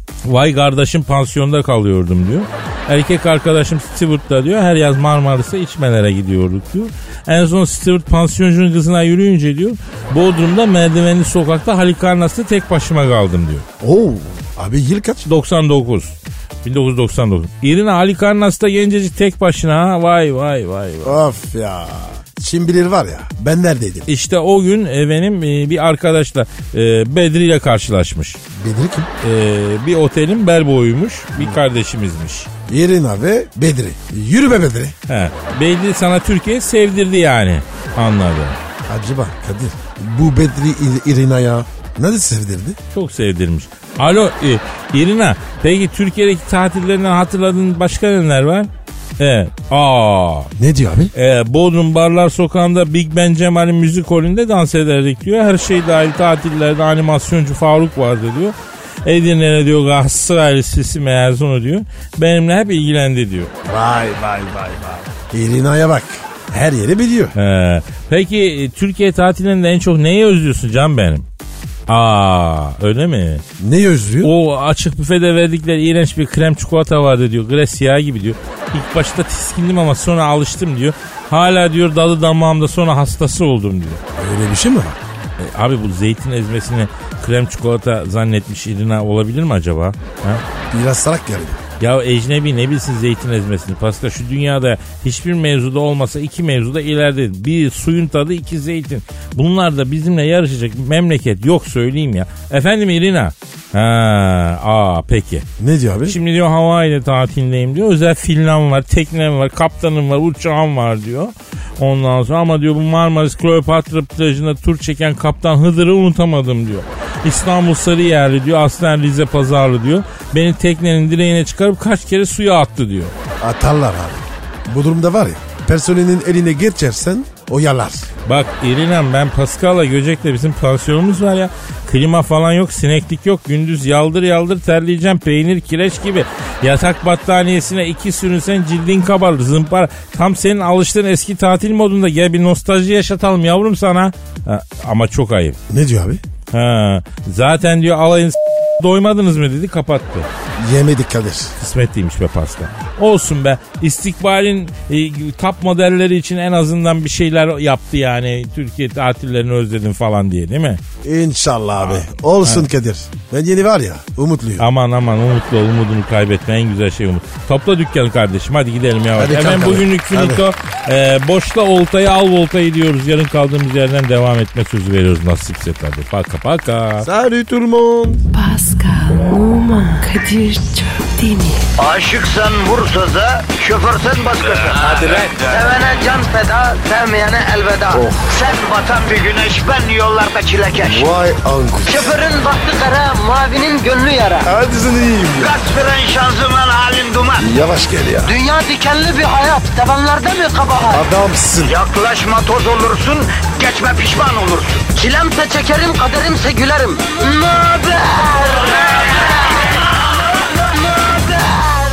vay kardeşim pansiyonda kalıyordum diyor. Erkek arkadaşım Stewart'ta diyor her yaz Marmaris'e içmelere gidiyorduk diyor. En son Stewart pansiyoncunun kızına yürüyünce diyor Bodrum'da merdivenli sokakta Halikarnas'ta tek başıma kaldım diyor. Oo. Abi yıl kaç? 99. 1999. İrina Halikarnas'ta gencecik tek başına ha. Vay vay vay vay. Of ya. Kim bilir var ya ben neredeydim? İşte o gün e, benim e, bir arkadaşla e, Bedri ile karşılaşmış. Bedri kim? E, bir otelin berboyuymuş. Bir kardeşimizmiş. Irina ve Bedri. Yürü be Bedri. He, belli sana Türkiye sevdirdi yani. Anladım. Acaba Kadir bu Bedri İ- Irina'ya nasıl sevdirdi? Çok sevdirmiş. Alo e, İrina peki Türkiye'deki tatillerinden hatırladığın başka neler var? Evet. Aa, Ne diyor abi? e, Bodrum Barlar Sokağı'nda Big Ben Cemal'in müzik holünde dans ederdik diyor. Her şey dahil tatillerde animasyoncu Faruk vardı diyor. Edirne'de diyor Galatasaray Lisesi mezunu diyor. Benimle hep ilgilendi diyor. Vay vay vay vay. Irina'ya bak. Her yeri biliyor. He. Peki e, Türkiye tatilinde en çok neyi özlüyorsun can benim? Aa öyle mi? Ne özlüyor? O açık büfede verdikleri iğrenç bir krem çikolata vardı diyor. Gres yağı gibi diyor. İlk başta tiskindim ama sonra alıştım diyor. Hala diyor dalı damağımda sonra hastası oldum diyor. Öyle bir şey mi var? E, abi bu zeytin ezmesini krem çikolata zannetmiş İrina olabilir mi acaba? Ha? Biraz salak geldi. Ya ecnebi ne bilsin zeytin ezmesini. Paska şu dünyada hiçbir mevzuda olmasa iki mevzuda ileride. Bir suyun tadı iki zeytin. Bunlar da bizimle yarışacak bir memleket yok söyleyeyim ya. Efendim İrina. Ha, aa peki. Ne diyor abi? Şimdi diyor Hawaii'de tatildeyim diyor. Özel filan var, teknem var, kaptanım var, uçağım var diyor. Ondan sonra ama diyor bu Marmaris Kleopatra plajında tur çeken kaptan Hıdır'ı unutamadım diyor. İstanbul Sarıyerli diyor, aslen Rize Pazarlı diyor. Beni teknenin direğine çıkarıp kaç kere suya attı diyor. Atarlar abi. Bu durumda var ya personelin eline geçersen o yalar. Bak İrinem ben Pascal'la Göcek'le bizim pansiyonumuz var ya. Klima falan yok, sineklik yok. Gündüz yaldır yaldır terleyeceğim peynir kireç gibi. Yatak battaniyesine iki sürünsen cildin kabarır zımpara. Tam senin alıştığın eski tatil modunda gel bir nostalji yaşatalım yavrum sana. Ha, ama çok ayıp. Ne diyor abi? Ha, zaten diyor alayın s- doymadınız mı dedi kapattı. Yemedik Kadir. Kısmetliymiş be Pascal. Olsun be. İstikbalin e, top modelleri için en azından bir şeyler yaptı yani. Türkiye tatillerini özledim falan diye değil mi? İnşallah abi. Olsun Kadir. Ben yeni var ya umutluyum. Aman aman umutlu ol, umudunu kaybetme en güzel şey umut. Topla dükkanı kardeşim hadi gidelim yavaş. Hadi Hemen kalkalım. bugünlük Hadi. finito. E, boşla oltayı al voltayı diyoruz. Yarın kaldığımız yerden devam etme sözü veriyoruz nasipse tabii. Paka paka. Salut tout le monde. Pascal, Oman, Kadir çok değil mi? Aşıksan vursa da, şoförsen başkasın. Hadi Sevene can feda, sevmeyene elveda. Sen batan bir güneş, ben yollarda çilekeş. Vay anku. Şoförün baktı kara, mavinin gönlü yara. Hadi sen iyiyim ya. Kasperen şanzıman halin duman. Yavaş gel ya. Dünya dikenli bir hayat, sevenlerde mi kabahar? Adamsın. Yaklaşma toz olursun, geçme pişman olursun. Çilemse çekerim, kaderimse gülerim. Möber!